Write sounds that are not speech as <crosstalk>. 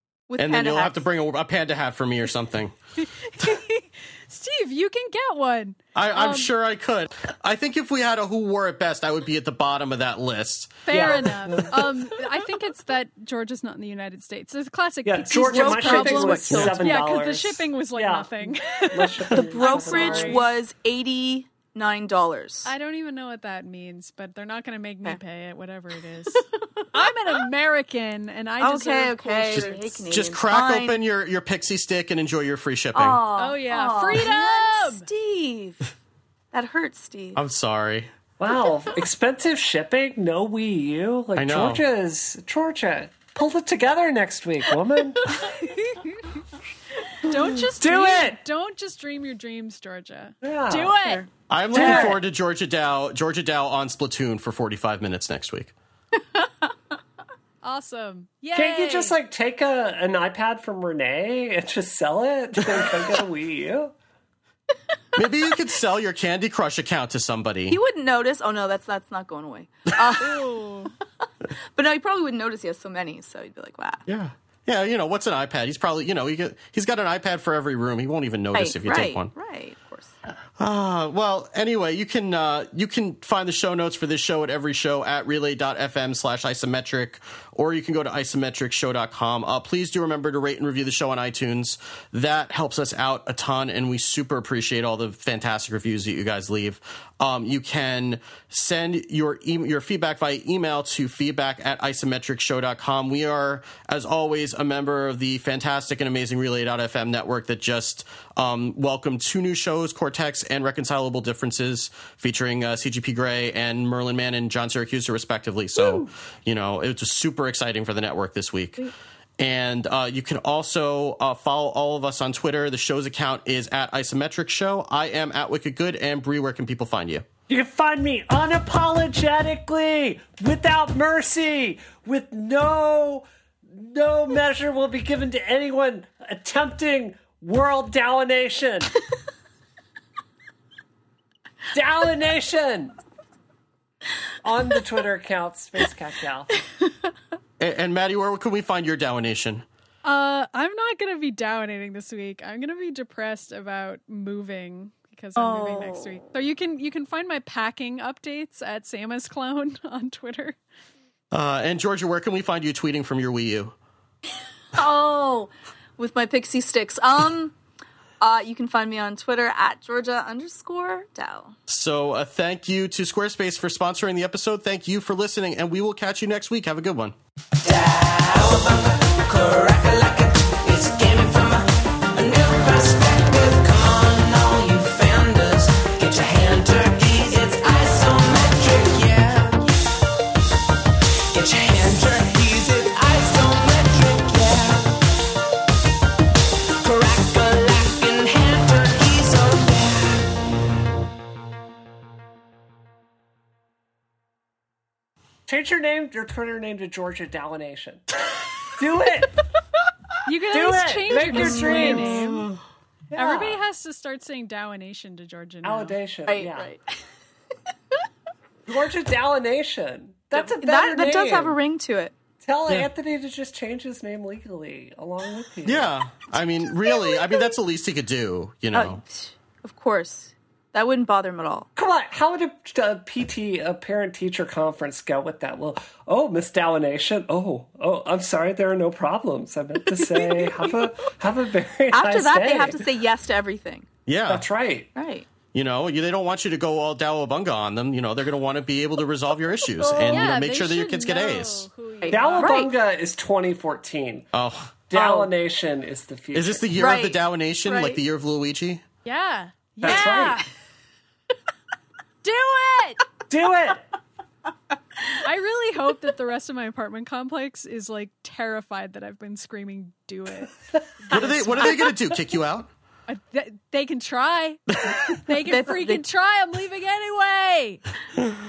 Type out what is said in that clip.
with and then you'll have to bring a, a panda hat for me or something. <laughs> Steve, you can get one. I, I'm Um, sure I could. I think if we had a who wore it best, I would be at the bottom of that list. Fair Yeah. enough. Um, I think it's that Georgia's not in the United States. It's a classic. Yeah, Pixies Georgia, roast my shipping problem. was $7. Yeah, because the shipping was like Yeah. nothing. The Brokerage was eighty nine dollars. I don't even know what that means, but they're not going to make me Okay. pay it, whatever it is. <laughs> I'm an American, and I just Okay, deserve okay. cool shirts. Canadian, Just crack fine. open your, your pixie stick and enjoy your free shipping. Oh yeah, freedom. Steve. That hurts, Steve. I'm sorry. Wow, expensive shipping, no Wii U. Like I know. Georgia is Georgia. Pull it together next week, woman. <laughs> Don't just Do dream, it! Don't just dream your dreams, Georgia. Yeah. Do it. Fair. I'm looking Yeah. forward to Georgia Dow Georgia Dow on Splatoon for 45 minutes next week. <laughs> Awesome. Yay. Can't you just like take a an iPad from Rene and just sell it and <laughs> then go get a Wii U? Maybe you could sell your Candy Crush account to somebody. He wouldn't notice. Oh no, that's that's not going away. Uh, <laughs> but no, he probably wouldn't notice. He has so many, so he'd be like, "Wow." yeah. Yeah, you know, what's an iPad? He's probably, you know, he he's got an iPad for every room. He won't even notice Right, if you right, take one. right. Of course. Uh, well, anyway, you can uh, you can find the show notes for this show at every show at relay.fm slash isometric, or you can go to isometricshow.com. Uh, please do remember to rate and review the show on iTunes. That helps us out a ton, and we super appreciate all the fantastic reviews that you guys leave. Um, you can send your e- your feedback via email to feedback at isometricshow.com. We are, as always, a member of the fantastic and amazing Relay.fm network that just um, welcomed two new shows, Cortex and Reconcilable Differences, featuring uh, CGP Grey and Merlin Mann and John Siracusa, respectively. So, you know, it was super exciting for the network this week. And uh, you can also uh, follow all of us on Twitter. The show's account is at Isometric Show. I am at Wicked Good. And Bree, where can people find you? You can find me unapologetically, without mercy, with no no measure will be given to anyone attempting world domination. <laughs> domination on the Twitter account Spacekatgal. And, and Maddie, where can we find your Downation? Uh, I'm not gonna be downating this week. I'm gonna be depressed about moving because I'm moving next week. So you can you can find my packing updates at Samus Clone <laughs> on Twitter. Uh, and Georgia, where can we find you tweeting from your Wii U? <laughs> Oh, with my pixie sticks. Um, uh, you can find me on Twitter at Georgia underscore Dow. So uh, thank you to Squarespace for sponsoring the episode. Thank you for listening, and we will catch you next week. Have a good one. It's Change your name, your Twitter name to Georgia Domination. <laughs> Do it. You can Do always it! change Make your your screen dreams. name. <sighs> Everybody has to start saying Downation to Georgia now. Validation. Right, yeah. right. <laughs> Georgia Domination. That's a better That that does have a ring to it. Tell Anthony to just change his name legally along with you. Yeah, I mean, really, I mean, that's the least he could do. You know, Uh, of course, that wouldn't bother him at all. Come on, how would a, a PT, a parent teacher conference go with that? Well, oh, Miss Domination. Oh, oh, I'm sorry, there are no problems. I meant to say, have a have a very <laughs> After nice that, day. they have to say yes to everything. yeah, That's right. Right. You know, you, they don't want you to go all Dowabunga on them. You know, they're going to want to be able to resolve your issues <laughs> and you know, make sure that your kids get A's. who you Right. is 2014. Oh, Domination is the future. is this the year Right. of the Dow Nation, like the year of Luigi? Yeah. That's yeah. right. Do it. <laughs> Do it. I really hope that the rest of my apartment complex is like terrified that I've been screaming "Do it." What are they? What are they going to do? Kick you out? Uh, th- they can try. They can They- freaking they- try. I'm leaving anyway.